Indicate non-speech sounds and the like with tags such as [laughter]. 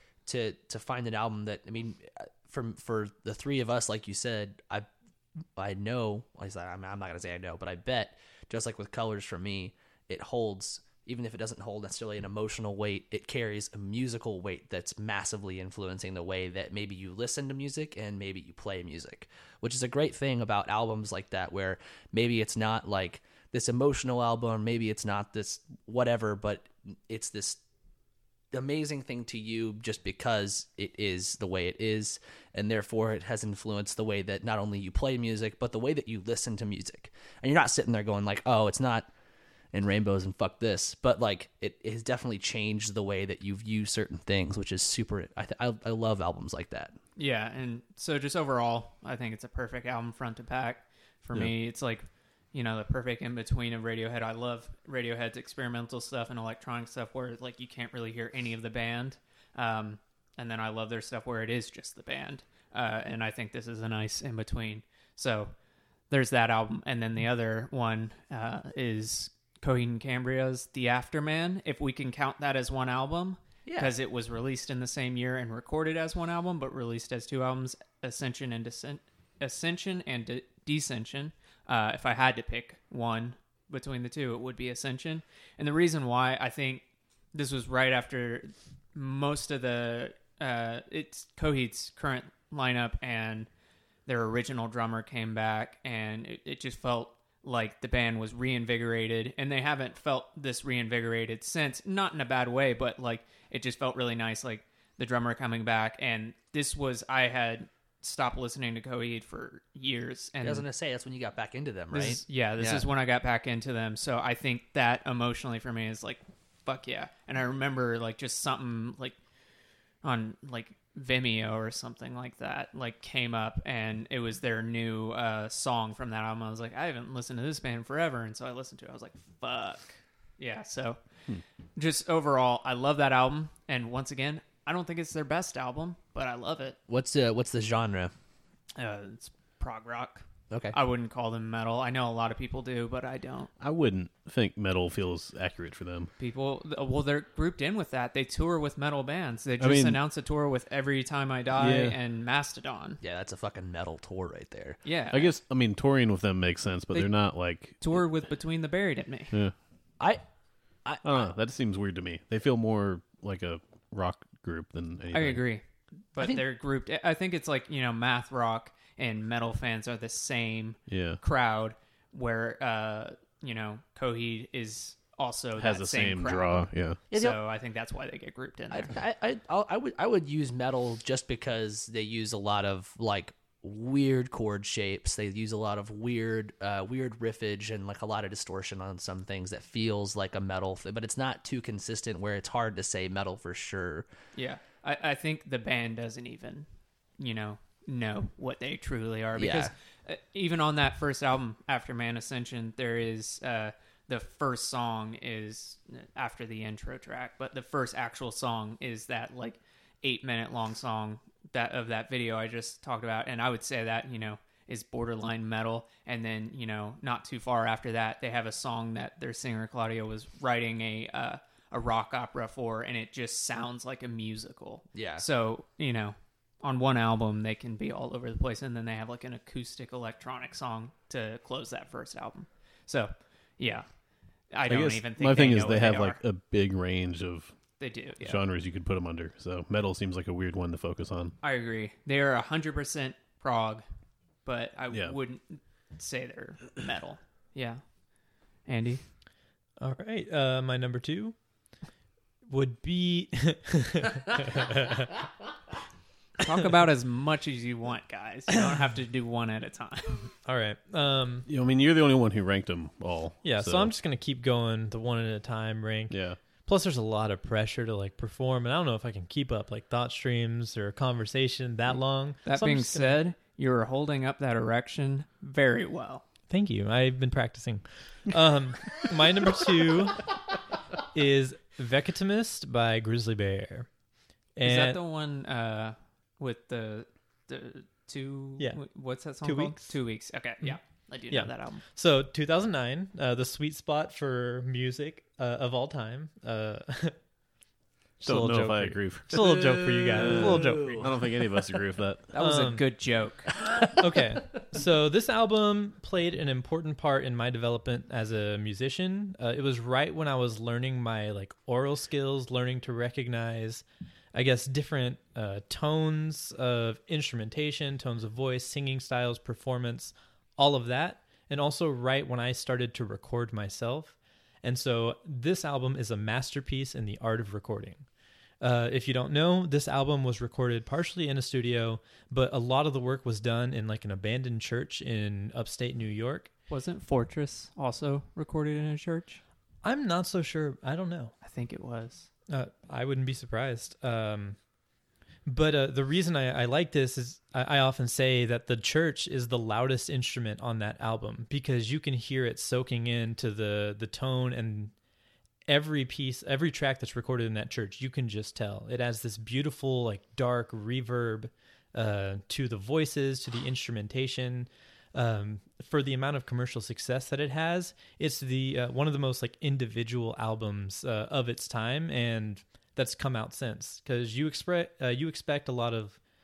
to to find an album that I mean, uh, from for the three of us, like you said, I I know. At least I, I'm I'm not gonna say I know, but I bet just like with Colors for me, it holds. Even if it doesn't hold necessarily an emotional weight, it carries a musical weight that's massively influencing the way that maybe you listen to music and maybe you play music, which is a great thing about albums like that, where maybe it's not like this emotional album, maybe it's not this whatever, but it's this amazing thing to you just because it is the way it is and therefore it has influenced the way that not only you play music but the way that you listen to music and you're not sitting there going like oh it's not in rainbows and fuck this but like it, it has definitely changed the way that you view certain things which is super I, th- I, I love albums like that Yeah, and so just overall, I think it's a perfect album front to back. For me, it's like, you know, the perfect in between of Radiohead. I love Radiohead's experimental stuff and electronic stuff where like you can't really hear any of the band. Um, and then I love their stuff where it is just the band. Uh, and I think this is a nice in between. So there's that album, and then the other one uh, is Coheed and Cambria's "The Afterman." If we can count that as one album, Yeah. because it was released in the same year and recorded as one album, but released as two albums: Ascension and Descent, Ascension and De- Descension. Uh, if I had to pick one between the two, it would be Ascension. And the reason why I think this was right after most of the uh, it's Coheed's current lineup and their original drummer came back and it, it just felt like the band was reinvigorated and they haven't felt this reinvigorated since not in a bad way but like it just felt really nice like the drummer coming back and this was i had stopped listening to coheed for years and i was gonna say that's when you got back into them right this is- yeah, this Yeah. is when I got back into them. So I think that emotionally for me is like, fuck yeah. And I remember like just something like on like Vimeo or something like that, like came up and it was their new uh, song from that album. I was like, I haven't listened to this band forever. And so I listened to it. I was like, fuck. Yeah. So Hmm. just overall, I love that album. And once again, I don't think it's their best album, but I love it. what's the what's the genre Uh, Uh, it's prog rock. okay I wouldn't call them metal. I know a lot of people do, but I don't. I wouldn't think metal feels accurate for them. People, th- well, they're grouped in with that. They tour with metal bands. They just mean- announced a tour with Every Time I Die Yeah. and Mastodon. yeah that's a fucking metal tour right there Yeah, I guess I mean touring with them makes sense, but they, are not like. tour with Between the Buried and Me. Yeah, i I don't know. That seems weird to me. They feel more like a rock group than anything. I agree, but think- they're grouped. I think it's like you know, math rock and metal fans are the same Yeah, crowd. Where uh, you know, Coheed is also has that the same, same, crowd. draw. Yeah, Yeah, the- So I think that's why they get grouped in there. I, I, I, I'll- I would I would use metal just because they use a lot of like weird chord shapes. They use a lot of weird, uh, weird riffage and like a lot of distortion on some things that feels like a metal, th- but it's not too consistent where it's hard to say metal for sure. Yeah. I, I think the band doesn't even, you know, know what they truly are Yeah. because uh, even on that first album after Man Ascension, there is uh the first song is after the intro track, but the first actual song is that like 8 minute long song that of that video I just talked about and I would say that, you know, is borderline metal and then, you know, not too far after that they have a song that their singer Claudio was writing a uh a rock opera for and it just sounds like a musical. Yeah. So, you know, on one album they can be all over the place and then they have like an acoustic electronic song to close that first album. So, yeah. I I don't guess even think my they thing know is what they have are. like a big range of they do. Yeah. genres you could put them under. So metal seems like a weird one to focus on. I agree. They are 100% prog, but I Yeah. wouldn't say they're [coughs] metal. Yeah. Andy, All right. Uh, my number two would be [laughs] talk about as much as you want, guys. You don't have to do one at a time. all right. Um, Yeah, I mean, you're the only one who ranked them all. yeah. So, I'm just gonna keep going the one at a time rank. yeah. Plus, there's a lot of pressure to like perform, and I don't know if I can keep up like thought streams or conversation that long. That So I'm being just gonna- said, you're holding up that erection very well. thank you. I've been practicing. Um, my number two is Vecatimist by Grizzly Bear. And Is that the one uh, with the the two? Yeah. wh- What's that song? Two called? Weeks. Mm-hmm. Two weeks. Okay. Yeah, I do Yeah. know that album. So 2009, uh, the sweet spot for music uh, of all time. Uh, [laughs] just a Don't little know if joke I for you. agree. for- Just a little joke for you guys. A little joke. For you. I don't think any of us agree [laughs] with that. That was Um, a good joke. Okay, so this album played an important part in my development as a musician. Uh, it was right when I was learning my like oral skills, learning to recognize, I guess, different uh, tones of instrumentation, tones of voice, singing styles, performance, all of that, and also right when I started to record myself. And so this album is a masterpiece in the art of recording. Uh, if you don't know, this album was recorded partially in a studio, but a lot of the work was done in like an abandoned church in upstate New York. Wasn't Fortress also recorded in a church? I'm not so sure. I don't know. I think it [laughs] was. Uh, I wouldn't be surprised. Um, but uh, the reason I, I like this is I, I often say that the church is the loudest instrument on that album because you can hear it soaking into the the tone and every piece, every track that's recorded in that church. You can just tell it has this beautiful like dark reverb uh, to the voices, to the instrumentation. Um, for the amount of commercial success that it has, it's the uh, one of the most like individual albums uh, of its time, and that's come out since because you expect uh, you expect a lot of